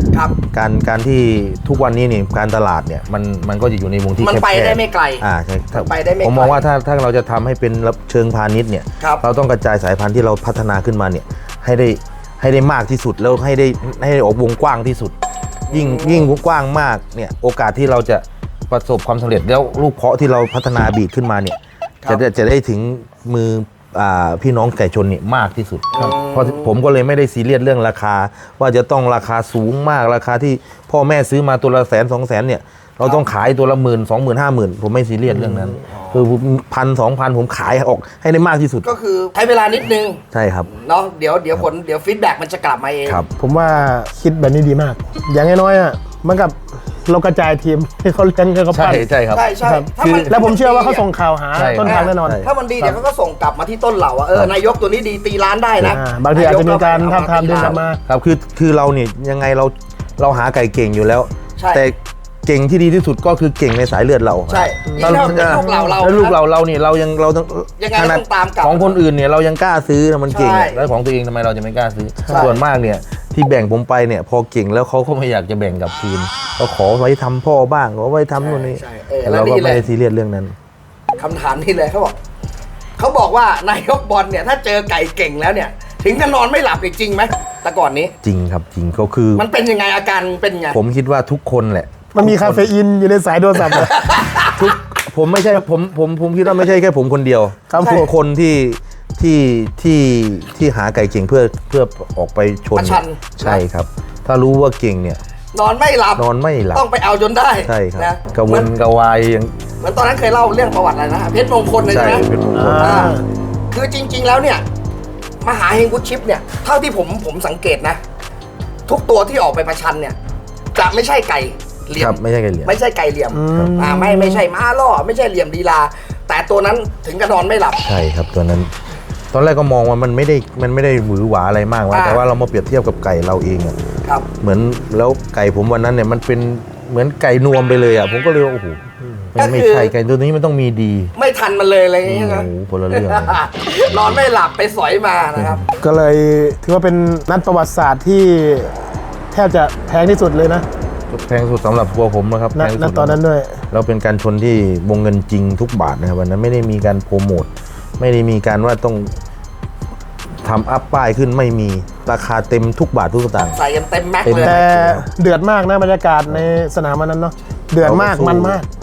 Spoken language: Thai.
ครับ การการที่ทุกวันนี้นี่การตลาดเนี่ยมันมันก็จะอยู่ในวงที่มันแคบๆไปได้ไม่ไกลอ่าใช่ถ้าไปได้ไม่ไกลผมมองว่าถ้าถ้าเราจะทำให้เป็นเชิงพาณิชย์เนี่ยครับ เราต้องกระจายสายพันธุ์ที่เราพัฒนาขึ้นมาเนี่ยให้ได้ให้ได้มากที่สุดแล้วให้ได้ให้ได้ออกวงกว้างที่สุด ยิ่งยิ่งกว้างมากเนี่ยโอกาสที่เราจะประสบความสำเร็จแล้วลูกเพาะที่เราพัฒนาบีดขึ้นมาเนี่ยครับจะได้จะได้ถึงมืออ่า พี่น้องไก่ชนเนี่ยมากที่สุดเพราะผมก็เลยไม่ได้ซีเรียสเรื่องราคา ว่าจะต้องราคาสูงมากราคาที่พ่อแม่ซื้อมาตัวละแสนสองแสนเนี่ยเราต้องขายตัวละหมื่นสองหมื่นห้าหมื่นผมไม่ซีเรียสเรื่องนั้น คือพันสองพันผมขายออกให้ได้มากที่สุด ก็คือใช้เวลานิดนึง ใช่ครับเนาะเดี๋ยวเดี๋ยวผลเดี๋ยวฟีดแบ็กมันจะกลับมาเองครับผมว่าคิดแบบนี้ดีมาก อย่างน้อยๆอะ เหมันกับเรากระจายทีมให้เขาเลี้ยงให้เขาใช่ปั้น ใช่ครับ ใช่ใช่ครับ ถ้ามันแล้วผมเชื่อว่าเขาส่งข่าวหาใช่ ต้นทางแน่นอน ใช่ ถ้ามันดีเดี๋ยวเขาก็ส่งกลับมาที่ต้นเหล่าว่าเออครับนายกตัวนี้ดีตีร้านได้นะอ่าบางทีอาจจะมีการทาบทามดึงกลับมา ครับคือคือเราเนี่ยยังไงเราเราหาไก่เก่งอยู่แล้ว ใช่แต่ เก่งที่ดีที่สุดก็คือเก่งในสายเลือดเราใช่ยิ่งถ้าเป็นลูกเราเราแล้วลูกนะเราเราเนี่ยเรายังเราต้องยังไงขนาดต้องตามกลับของคนอื่นเนี่ยเรายังกล้าซื้อนะมันเก่งใช่แล้วของตัวเองทำไมเราจะไม่กล้าซื้อใช่ส่วนมากเนี่ยที่แบ่งผมไปเนี่ยพอเก่งแล้วเขาก็ไม่อยากจะแบ่งกับทีมก็ขอไว้ทำพ่อบ้างขอไว้ทำนู่นนี่ใช่เออแต่แล้วเราก็นี่เลไม่ยได้ซีเรียสเรื่องนั้นคำถามนี่เลยเขาบอกเขาบอกว่านายกบอลเนี่ยถ้าเจอไก่เก่งแล้วเนี่ย ถึงจะนอนไม่หลับอีกจริงไหมแต่ก่อนนี้จริงครับจริงก็คือ มันเป็นยังไงอาการเป็นยังไงผมคิดว่าทุกคนแหละ มันมีคาเฟอีนอยู่ในสายโทรศัพท์เลยทุกผมไม่ใช่ผมผมผมคิดว่าไม่ใช่แค่ผมคนเดียวครับทุกคนที่ที่ที่ที่หาไก่เก่งเพื่อเพื่อออกไปชนประชัน ใช่ครับ ถ้ารู้ว่าเก่งเนี่ย นอนไม่หลับนอนไม่หลับต้องไปเอาจนได้ใช่ครับนะกระวเหมือนนกระวายยังเหมือนตอนนั้นเคยเล่าเรื่องประวัติอะไรนะเพชรมงคลเลยใช่ใช่ไหม เป็นมงคล อ่าอ่าคือจริง ๆ แล้วเนี่ย มหาเฮงวุฒชิปเนี่ย เท่าที่ผมผมสังเกตนะ ทุกตัวที่ออกไปประชันเนี่ย จะไม่ใช่ไก่ เหลี่ยครัม บไม่ใช่ไก่เหลี่ยม ไม่ใช่ไก่เหลี่ยมอืม อ่าไม่ไม่ใช่ม้าล่อไม่ใช่เหลี่ยมดีลา แต่ตัวนั้นถึงกระนอนไม่หลับ ใช่ครับตัวนั้น ตอนแรกก็มองว่ามันไม่ได้มันไม่ได้หวือหวาอะไรมากว่าอ่า แต่ว่าเรามาเปรียบเทียบกับไก่เราเองอะครับ เหมือนแล้วไก่ผมวันนั้นเนี่ยมันเป็นเหมือนไก่นวมไปเลยอะผมก็เลยว่าโอ้โหมันไม่ใช่ไก่ตัวนี้มันต้องมีดีไม่ทันมันเลยอะไรอย่างโอ้เงี้ยนะ โหคนละเรื่องเลย นอนไม่หลับไปสอยมานะครับ ก็เลยถือว่าเป็นนัดประวัติศาสตร์ที่แทบจะแพงที่สุดเลยนะ แพงสุดสำหรับตัวผมนะครับณแพงที่ณสุดตอนนั้นด้วย เราเป็นการชนที่วงเงินจริงทุกบาทนะครับวันนั้นไม่ได้มีการโปรโมทไม่ได้มีการว่าต้องทำอัพป้ายขึ้นไม่มีราคาเต็มทุกบาททุกสตางค์ ใส่กันเต็มแม็กเต็ม เลย แต่เดือดมากนะบรรยากาศในสนามวันนั้นเนาะเดือดมากเราก็สู้มันมาก